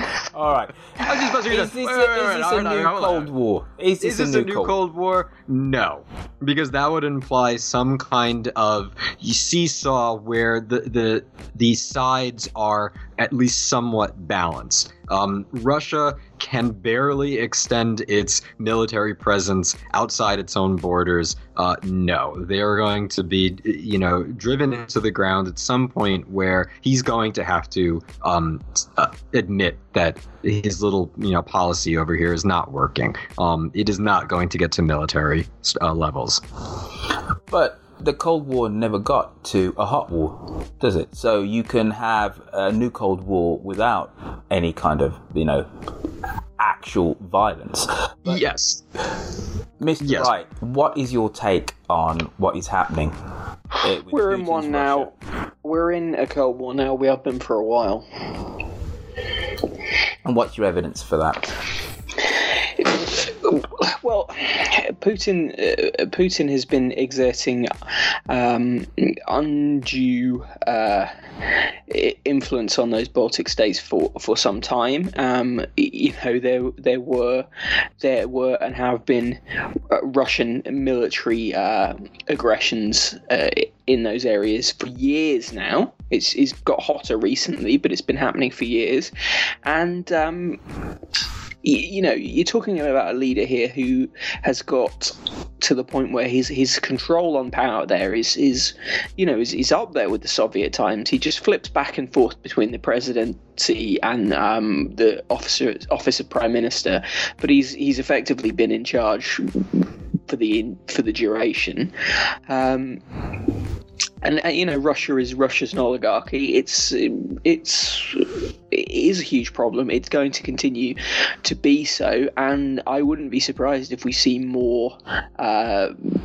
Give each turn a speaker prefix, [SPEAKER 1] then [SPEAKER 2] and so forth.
[SPEAKER 1] All right.
[SPEAKER 2] I was just
[SPEAKER 1] is this, a, is this a new Cold War? Is this,
[SPEAKER 2] is this
[SPEAKER 1] a,
[SPEAKER 2] new, Cold-, Cold War? No, because that would imply some kind of seesaw where the the the sides are at least somewhat balanced. Um, Russia can barely extend its military presence outside its own borders. Uh, no, they are going to be, you know, driven into the ground at some point where he's going to have to um, uh, admit that his little, you know, policy over here is not working. Um, it is not going to get to military uh, levels.
[SPEAKER 1] But the Cold War never got to a hot war, does it? So you can have a new Cold War without any kind of, you know, actual violence.
[SPEAKER 2] But yes.
[SPEAKER 1] Mr.
[SPEAKER 2] Yes.
[SPEAKER 1] Wright, what is your take on what is happening?
[SPEAKER 3] We're in
[SPEAKER 1] Putin's
[SPEAKER 3] one now. We're in a Cold War now. We have been for a while.
[SPEAKER 1] And what's your evidence for that?
[SPEAKER 3] Well, Putin uh, Putin has been exerting um, undue uh, influence on those Baltic states for, for some time. Um, you know, there there were there were and have been uh, Russian military uh, aggressions uh, in those areas for years now. It's, it's got hotter recently, but it's been happening for years, and. Um, you know, you're talking about a leader here who has got to the point where his his control on power there is is you know is, is up there with the Soviet times. He just flips back and forth between the presidency and um, the officer office of prime minister, but he's he's effectively been in charge for the for the duration. Um, and uh, you know Russia is Russia's an oligarchy. It's it's it is a huge problem. It's going to continue to be so, and I wouldn't be surprised if we see more uh,